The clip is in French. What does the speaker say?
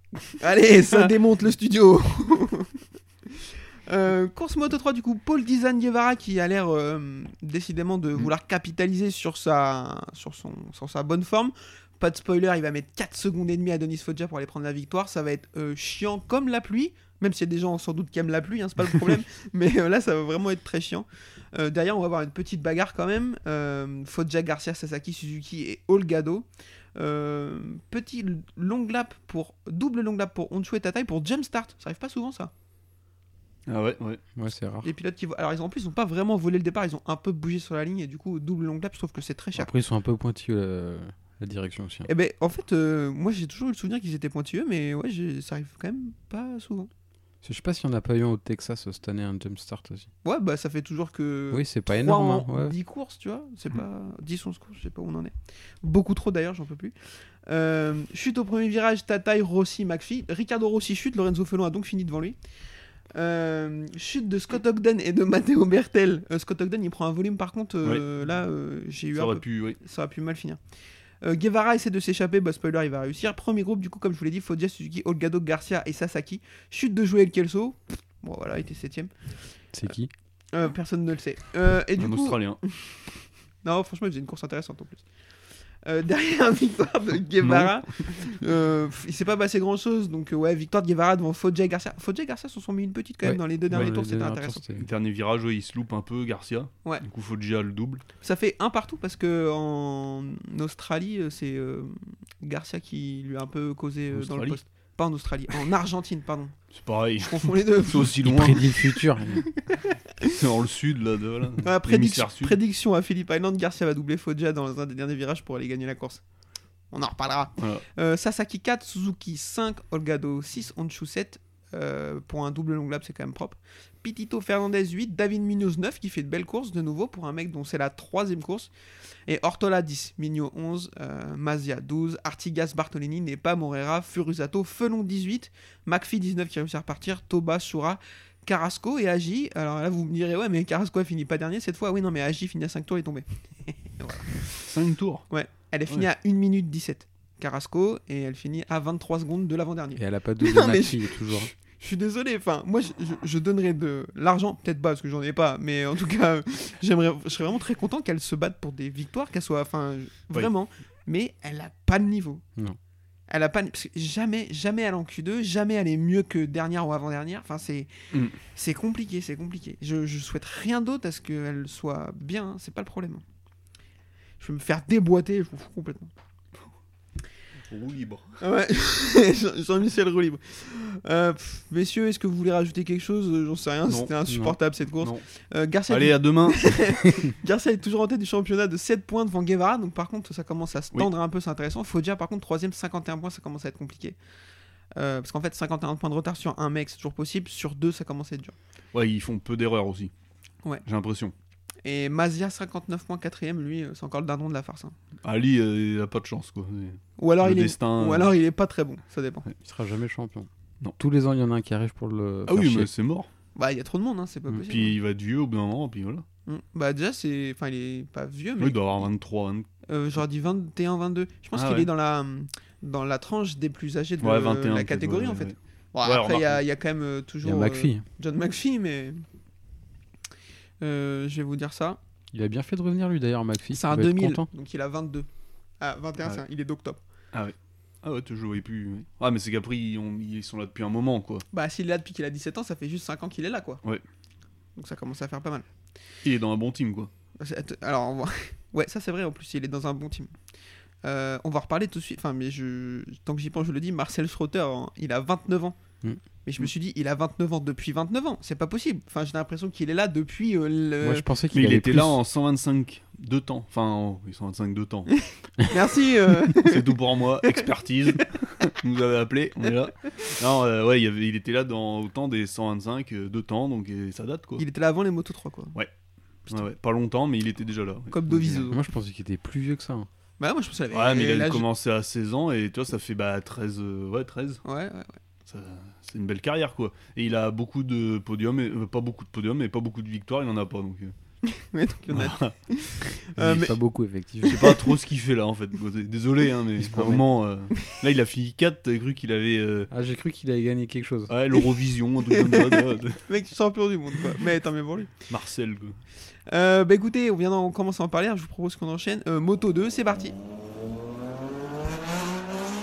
Allez, ça démonte le studio. Euh, course Moto 3 du coup Paul Dizan Guevara qui a l'air euh, décidément de vouloir capitaliser sur sa, sur, son, sur sa bonne forme pas de spoiler il va mettre 4 secondes et demie à Denis Foggia pour aller prendre la victoire ça va être euh, chiant comme la pluie même s'il y a des gens sans doute qui aiment la pluie hein, c'est pas le problème mais euh, là ça va vraiment être très chiant Euh, derrière on va avoir une petite bagarre quand même Euh, Foggia, Garcia, Sasaki, Suzuki et Olgado euh, petit l- long lap pour double long lap pour Honshu et Tatai pour Jumpstart. Ça arrive pas souvent ça. Ah ouais, ouais. Ouais, c'est rare. Les pilotes qui vo- alors ils ont, en plus ils ont pas vraiment volé le départ, ils ont un peu bougé sur la ligne et du coup double long lap, je trouve que c'est très cher. Après, ils sont un peu pointilleux la, la direction aussi. hein. Et ben en fait euh, moi j'ai toujours eu le souvenir qu'ils étaient pointilleux mais ouais j'ai- ça arrive quand même pas souvent. Je sais pas s'il y en a pas eu un au Texas euh, cette année, un jumpstart aussi. Ouais bah ça fait toujours que Oui, c'est pas trois énorme. en hein, ouais. 10 courses, tu vois, c'est Mm. pas 10 11 courses, je sais pas où on en est. Beaucoup trop d'ailleurs, j'en peux plus. Euh, chute au premier virage, Tatai, Rossi, McPhee. Ricardo Rossi chute, Lorenzo Felon a donc fini devant lui. Euh, chute de Scott Ogden et de Matteo Bertel. Euh, Scott Ogden il prend un volume par contre, euh, là euh, j'ai eu Ça un aurait peu- pu, ouais. ça aurait pu mal finir. Euh, Guevara essaie de s'échapper, bah spoiler il va réussir. Premier groupe du coup comme je vous l'ai dit, Foggia, Suzuki, Olgado, Garcia et Sasaki. Chute de Joel Kelso. Pff, Bon voilà, il était 7 C'est qui personne ne le sait. Euh, et du Un coup, Australien. non, franchement, il faisait une course intéressante en plus. Euh, derrière victoire de Guevara, euh, pff, il s'est pas passé grand chose. Donc, euh, ouais, victoire de Guevara devant Foggia et Garcia. Foggia et Garcia se sont mis une petite quand même Ouais. dans les deux derniers Ouais, tours, les c'était derniers intéressant. tours, c'était- Le Dernier virage, ouais, il se loupe un peu, Garcia. Ouais. Du coup, faut déjà le double. Ça fait un partout parce que en Australie, euh, c'est euh, Garcia qui lui a un peu causé euh, dans le Australie poste. Pas en Australie, en Argentine, pardon. C'est pareil. Je confonds les deux. C'est aussi Il loin. prédit le futur. C'est dans le sud, là. De, voilà. Ah, prédiction, L'hémisphère sud. prédiction à Philippe Island, Garcia va doubler Foggia dans un des derniers virages pour aller gagner la course. On en reparlera. Voilà. Euh, Sasaki 4, Suzuki 5, Olgado 6, Honshu 7. euh, pour un double long lap, c'est quand même propre. Pitito Fernandez 8, David Munoz 9, qui fait de belles courses de nouveau pour un mec dont c'est la troisième course. Et Ortola 10, Migno 11, euh, Mazia 12, Artigas Bartolini, Nepa Morera, Furusato, Felon 18, McPhee 19 qui réussit à repartir, Toba, Sura, Carrasco et Agi. Alors là, vous me direz, ouais, mais Carrasco a fini pas dernier cette fois. Oui, non, mais Agi finit à 5 tours, il est tombé. Cinq tours. Elle est finie à 1 minute 17. Carrasco, et elle finit à 23 secondes de l'avant-dernier. Et elle a pas de Non, mais Maxi, toujours. Je suis désolé, enfin, moi je, je- je donnerais de l'argent, peut-être pas parce que j'en ai pas, mais en tout cas, euh, j'aimerais, je serais vraiment très content qu'elle se batte pour des victoires, qu'elle soit, enfin, je- vraiment, mais elle a pas de niveau. Non. Elle a pas parce que jamais jamais elle est en Q2, jamais elle est mieux que dernière ou avant-dernière. Enfin c'est Mm. c'est compliqué, c'est compliqué. Je, je souhaite rien d'autre à ce qu'elle soit bien, hein, c'est pas le problème. Je vais me faire déboîter, je m'en fous complètement. Roue libre. Ah Ouais, Jean- Jean-Michel Roux libre. Euh, pff, messieurs, est-ce que vous voulez rajouter quelque chose Euh, J'en sais rien, Non, c'était insupportable cette course. non. Euh, Garcia, Allez, à demain. Garcia est toujours en tête du championnat de 7 points devant Guevara, donc par contre ça commence à se Oui. tendre un peu, c'est intéressant. Foggia par contre 3ème, 51 points, ça commence à être compliqué. Euh, parce qu'en fait 51 points de retard sur un mec c'est toujours possible, sur deux ça commence à être dur. Ouais, ils font peu d'erreurs aussi. Ouais. J'ai l'impression. Et Mazia 59 points, 4ème, lui euh, c'est encore le dindon de la farce. hein. Ali, euh, il a pas de chance, quoi. Ou, alors le Bah, il est... destin. Ou euh, alors il est pas très bon, ça dépend. Il sera jamais champion. Non. Tous les ans, il y en a un qui arrive pour le. Ah faire oui, chier. mais c'est mort. Bah il y a trop de monde, hein, c'est pas Mm. possible. Mmh, Puis il va être vieux au bout d'un moment, puis voilà. Mm. Bah déjà c'est... Enfin il est pas vieux Ah, mais... Il doit avoir 23, 24. Euh, j'aurais dit 21, 22. Je pense Ah qu'il ouais. est dans la, hum, dans la tranche des plus âgés de Ouais, 21. la peut-être, catégorie ouais, en fait. ouais. Bon, Ouais, après, il y, a- remarque. il y a quand même euh, Il y a toujours euh, McPhee. John McPhee, mais euh, je vais vous dire ça. Il a bien fait de revenir, lui, d'ailleurs, McPhee. C'est Il un va être 2000, content. donc il a 22. Ah, 21, Ouais. c'est un- il est d'octobre. Ah ouais, tu jouais plus. ouais. Ah, mais c'est qu'après, ils, ont- ils sont là depuis un moment, quoi. Bah, s'il est là depuis qu'il a 17 ans, ça fait juste 5 ans qu'il est là, quoi. Ouais. Donc ça commence à faire pas mal. Il est dans un bon team, quoi. C'est- Alors, on va- ouais, ça c'est vrai en plus, il est dans un bon team. Euh, on va reparler tout de suite, enfin, mais je... tant que j'y pense, je le dis, Marcel Schroeter, hein, il a 29 ans. Mm. Mais je me suis dit, il a 29 ans depuis 29 ans, c'est pas possible. Enfin, j'ai l'impression qu'il est là depuis euh, le. Moi, je pensais qu'il Mais il allait était plus. là en 125 de temps. Enfin, en 125 de temps. Merci. euh, C'est tout pour moi. Expertise. Vous nous avez appelé, on est là. Non, euh, ouais, il, y avait- il était là dans autant des 125 euh, de temps, donc et ça date, quoi. il était là avant les motos 3, quoi. Ouais, ouais, pas longtemps, mais il était déjà là. ouais. Comme Doviso. Moi, je pensais qu'il était plus vieux que ça. hein. Bah, moi je pensais. Ouais, mais il a l'âge- commencé à 16 ans et toi, ça fait bah, 13. euh, ouais, 13. Ouais, ouais, ouais. Ça- c'est une belle carrière, quoi. Et il a beaucoup de podiums, et, euh, pas beaucoup de podiums, et pas beaucoup de victoires, il en a pas. Donc, euh, Ouais, donc, il y en a- Il Euh, dit mais- Pas beaucoup, je effectivement. sais pas trop ce qu'il fait là, en fait. Bon, d- Désolé, hein, mais Il se à un promène. moment, euh, là, il a fini 4, t'as cru qu'il avait. euh, Ah, j'ai cru qu'il allait gagner quelque chose. ouais, l'Eurovision, un truc comme ça, tu vois, de- Mec, champion du monde, quoi. Mais tant mieux pour lui. Marcel, quoi. Euh, bah écoutez, on vient d'en commencer à en parler, hein, je vous propose qu'on enchaîne. Euh, Moto 2, c'est parti.